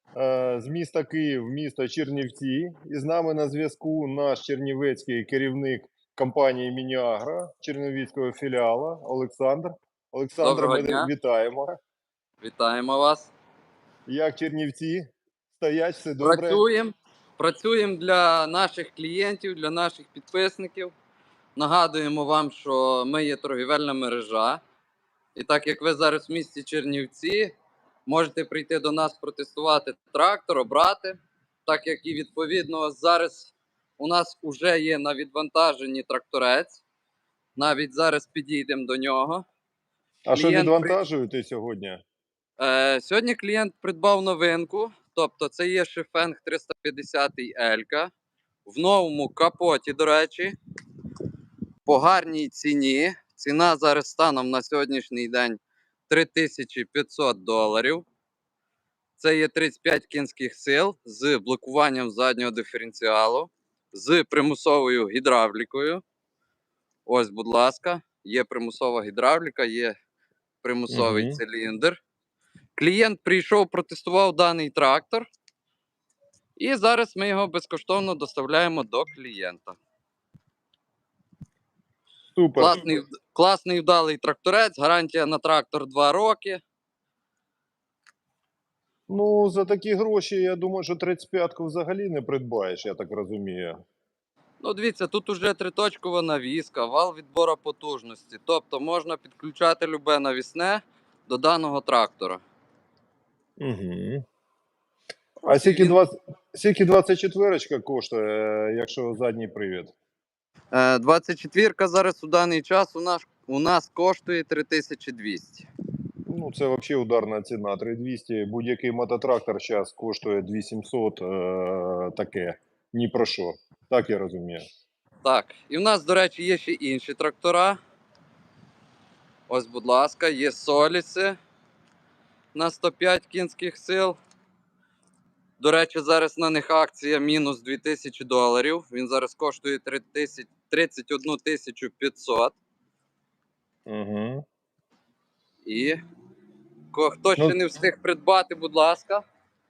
е, з міста Київ в місто Чернівці. І з нами на зв'язку наш чернівецький керівник компанії Мініагра Чернівецького філіала Олександр. Олександр, Доброго ми дня. вітаємо. Вітаємо вас. Як Чернівці? Стоять все добре? Працюємо. Працюємо для наших клієнтів, для наших підписників. Нагадуємо вам, що ми є торгівельна мережа. І так як ви зараз в місті Чернівці, можете прийти до нас протестувати трактор, обрати. Так як і відповідно зараз у нас вже є на відвантаженні тракторець. Навіть зараз підійдемо до нього. А що клієнт при- відвантажуєте сьогодні? Е, сьогодні клієнт придбав новинку, тобто це є Шефенг 350 L в новому капоті, до речі, по гарній ціні. Ціна зараз станом на сьогоднішній день 3500 доларів. Це є 35 кінських сил з блокуванням заднього диференціалу, з примусовою гідравлікою. Ось, будь ласка, є примусова гідравліка, є примусовий Мгм. циліндр. Клієнт прийшов, протестував даний трактор. І зараз ми його безкоштовно доставляємо до клієнта. Супер. Класний, класний вдалий тракторець, гарантія на трактор 2 роки. Ну, за такі гроші, я думаю, що 35-ку взагалі не придбаєш, я так розумію. Ну, дивіться, тут уже триточкова навіска, вал відбору потужності. Тобто можна підключати любе навісне до даного трактора. Угу. А скільки, 20, скільки 24 коштує, е, якщо задній привід? Е, 24 зараз у даний час у нас, у нас коштує 3200. Ну, це взагалі ударна ціна. 3200. Будь-який мототрактор зараз коштує 2700, е, таке. Ні про що. Так я розумію. Так, і в нас, до речі, є ще інші трактора. Ось, будь ласка, є Соліси на 105 кінських сил. До речі, зараз на них акція мінус 2000 доларів. Він зараз коштує 3000 31 тисячу 500. Угу. І хто ще Ну- не встиг придбати, будь ласка.